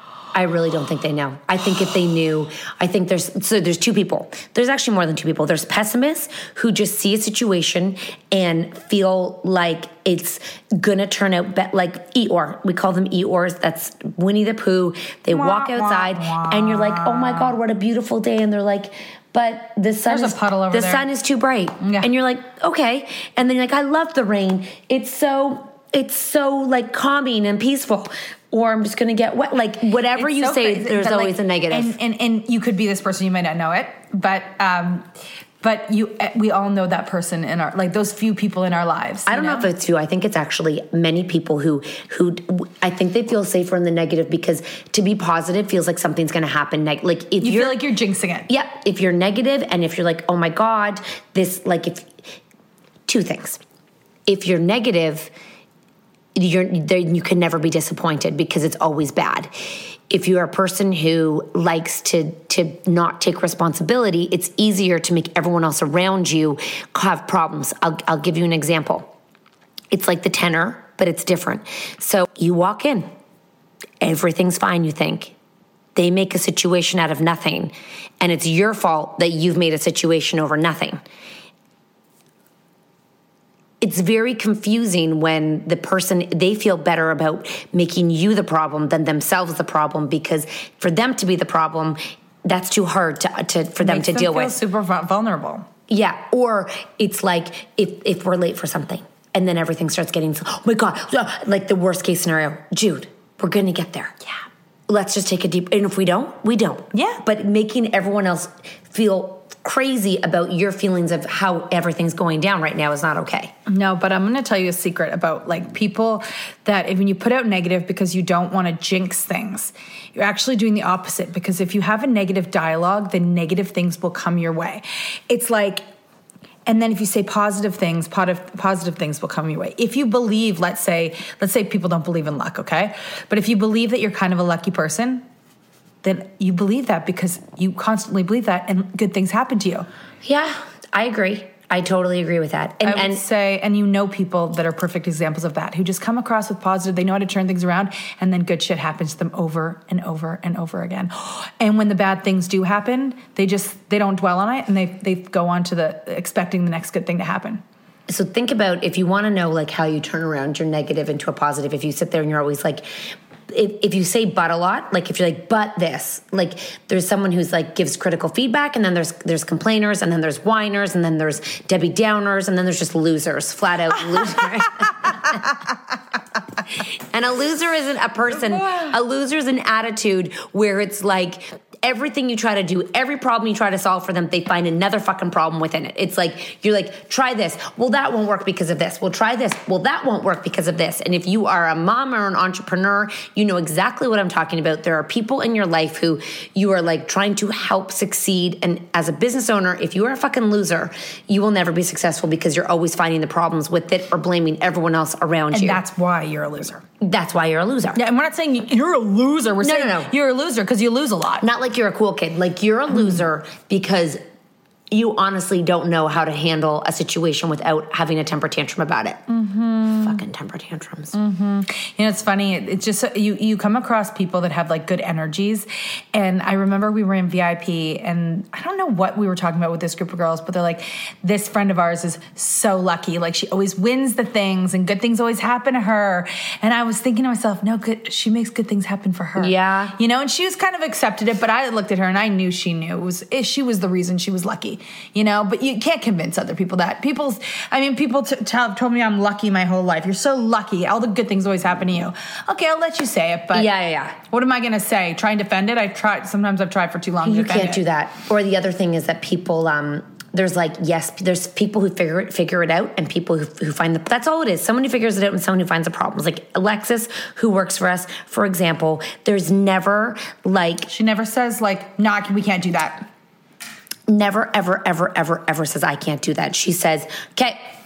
I really don't think they know. I think if they knew, I think there's so there's two people. There's actually more than two people. There's pessimists who just see a situation and feel like it's gonna turn out be- like Eeyore. We call them Eeyores. That's Winnie the Pooh. They walk Wah, wah, outside wah. and you're like, oh my god, what a beautiful day, and they're like. But the sun There's a is puddle over the there. sun is too bright, Yeah. and you're like, okay. And then you're like, I love the rain. It's so it's so like calming and peaceful. Or I'm just gonna get wet. Like whatever It's you so say, crazy, there's but, like, always a negative. And, and and you could be this person, you might not know it, but um, but you eh, we all know that person in our like those few people in our lives. I don't know? if it's you. I think it's actually many people who who I think they feel safer in the negative because to be positive feels like something's gonna happen. Neg- like if you feel like you're jinxing it. Yeah, if you're negative and if you're like, oh my God, this, like, if two things. If you're negative, you're, then you can never be disappointed because it's always bad. If you're a person who likes to to not take responsibility, it's easier to make everyone else around you have problems. I'll, I'll give you an example. It's like the tenor, but it's different. So you walk in, everything's fine, you think. They make a situation out of nothing, and it's your fault that you've made a situation over nothing. It's very confusing when the person they feel better about making you the problem than themselves the problem because for them to be the problem, that's too hard to, to for them to deal feel with. super vulnerable. Yeah, or it's like if if we're late for something and then everything starts getting oh my god, like the worst case scenario, Jude, we're going to get there. Yeah. Let's just take a deep and if we don't, we don't. Yeah. But making everyone else feel crazy about your feelings of how everything's going down right now is not okay. No, but I'm going to tell you a secret about like people that if when you put out negative because you don't want to jinx things, you're actually doing the opposite because if you have a negative dialogue, then negative things will come your way. It's like and then if you say positive things, positive positive things will come your way. If you believe, let's say, let's say people don't believe in luck, okay? But if you believe that you're kind of a lucky person, then you believe that because you constantly believe that and good things happen to you. Yeah, I agree. I totally agree with that. And I would and say, and you know people that are perfect examples of that, who just come across with positive, they know how to turn things around, and then good shit happens to them over and over and over again. And when the bad things do happen, they just they don't dwell on it, and they they go on to the expecting the next good thing to happen. So think about if you want to know like how you turn around your negative into a positive. If you sit there and you're always like, if, if you say but a lot, like if you're like but this, like there's someone who's like gives critical feedback, and then there's there's complainers, and then there's whiners, and then there's Debbie Downers, and then there's just losers, flat out losers. and a loser isn't a person. A loser is an attitude where it's like everything you try to do, every problem you try to solve for them, they find another fucking problem within it. It's like, you're like, try this. Well, that won't work because of this. Well, try this. Well, that won't work because of this. And if you are a mom or an entrepreneur, you know exactly what I'm talking about. There are people in your life who you are like trying to help succeed. And as a business owner, if you are a fucking loser, you will never be successful because you're always finding the problems with it or blaming everyone else around And you. that's why you're a loser. That's why you're a loser. Yeah, and we're not saying you're a loser. We're No, saying no, no. you're a loser because you lose a lot. Not like you're a cool kid. Like you're a loser because you honestly don't know how to handle a situation without having a temper tantrum about it. Mm-hmm. Fucking temper tantrums. You know, it's funny. it- It's just you you come across people that have like good energies, and I remember we were in VIP, and I don't know what we were talking about with this group of girls, but they're like, this friend of ours is so lucky. Like she always wins the things, and good things always happen to her. And I was thinking to myself, no, good. She makes good things happen for her. Yeah. you know, and she was kind of accepted it, but I looked at her and I knew she knew it was eh, she was the reason she was lucky. You know, but you can't convince other people that people's. I mean, people t- tell, told me I'm lucky my whole life. You're so lucky. All the good things always happen to you. Okay, I'll let you say it, but Yeah, yeah, yeah. What am I going to say? Try and defend it? I've tried. Sometimes I've tried for too long. You to can't it. do that. Or the other thing is that people, um, there's like yes, there's people who figure it figure it out, and people who, who find the. That's all it is. Someone who figures it out, and someone who finds the problems. Like Alexis, who works for us, for example. There's never like She never says like, "Nah, we can't do that." Never, ever, ever, ever, ever says, I can't do that. She says, okay.